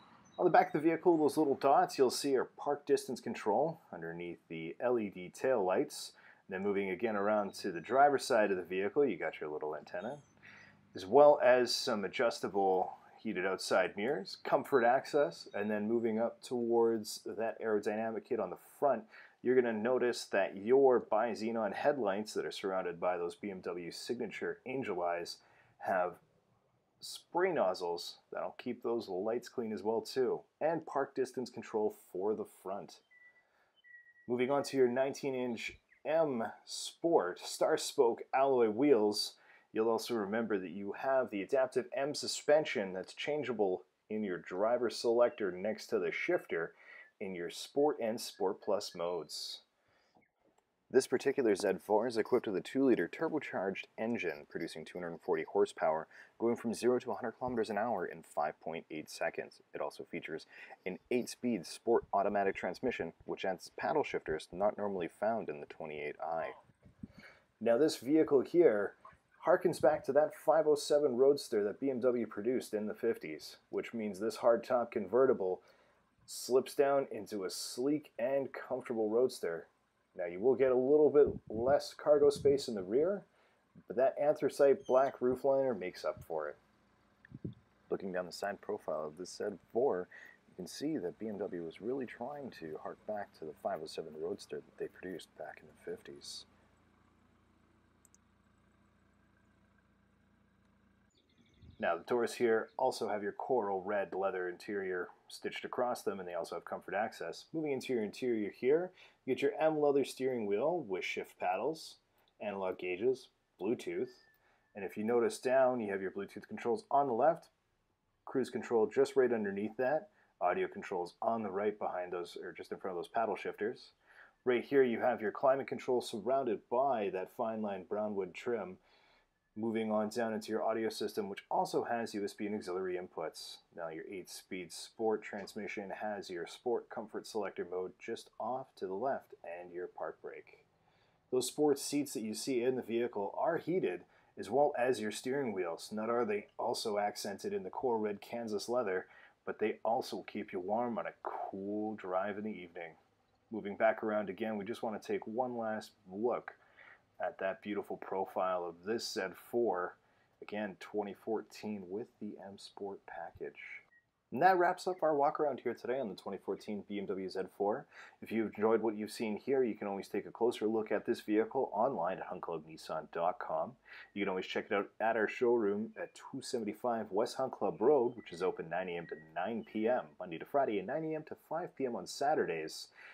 On the back of the vehicle, those little dots you'll see are park distance control underneath the LED tail lights. Then moving again around to the driver's side of the vehicle, you got your little antenna, as well as some adjustable heated outside mirrors, comfort access, and then moving up towards that aerodynamic kit on the front, you're going to notice that your bi-xenon headlights that are surrounded by those BMW signature angel eyes have spray nozzles that'll keep those lights clean as well too and park distance control for the front. Moving on to your 19 inch M Sport star spoke alloy wheels. You'll also remember that you have the adaptive M suspension that's changeable in your driver selector next to the shifter in your Sport and Sport Plus modes. This particular Z4 is equipped with a 2-liter turbocharged engine producing 240 horsepower, going from 0 to 100 kilometers an hour in 5.8 seconds. It also features an 8-speed sport automatic transmission, which adds paddle shifters not normally found in the 28i. Now this vehicle here harkens back to that 507 Roadster that BMW produced in the 50s, which means this hardtop convertible slips down into a sleek and comfortable roadster. Now you will get a little bit less cargo space in the rear, but that anthracite black roofliner makes up for it. Looking down the side profile of this Z4, you can see that BMW was really trying to hark back to the 507 Roadster that they produced back in the 50s. Now the doors here also have your coral red leather interior stitched across them and they also have comfort access. Moving into your interior here, you get your M leather steering wheel with shift paddles, analog gauges, Bluetooth, and if you notice down, you have your Bluetooth controls on the left, cruise control just right underneath that, audio controls on the right behind those, or just in front of those paddle shifters. Right here you have your climate control surrounded by that fine line brown wood trim Moving on down into your audio system, which also has USB and auxiliary inputs. Now your 8-speed sport transmission has your sport comfort selector mode just off to the left and your park brake. Those sports seats that you see in the vehicle are heated as well as your steering wheels. Not are they also accented in the core red Kansas leather, but they also keep you warm on a cool drive in the evening. Moving back around again, we just want to take one last look at that beautiful profile of this Z4, again 2014 with the M Sport package. And that wraps up our walk around here today on the 2014 BMW Z4. If you've enjoyed what you've seen here, you can always take a closer look at this vehicle online at huntclubnissan.com. You can always check it out at our showroom at 275 West Hunt Club Road, which is open 9 a.m. to 9 p.m. Monday to Friday and 9 a.m. to 5 p.m. on Saturdays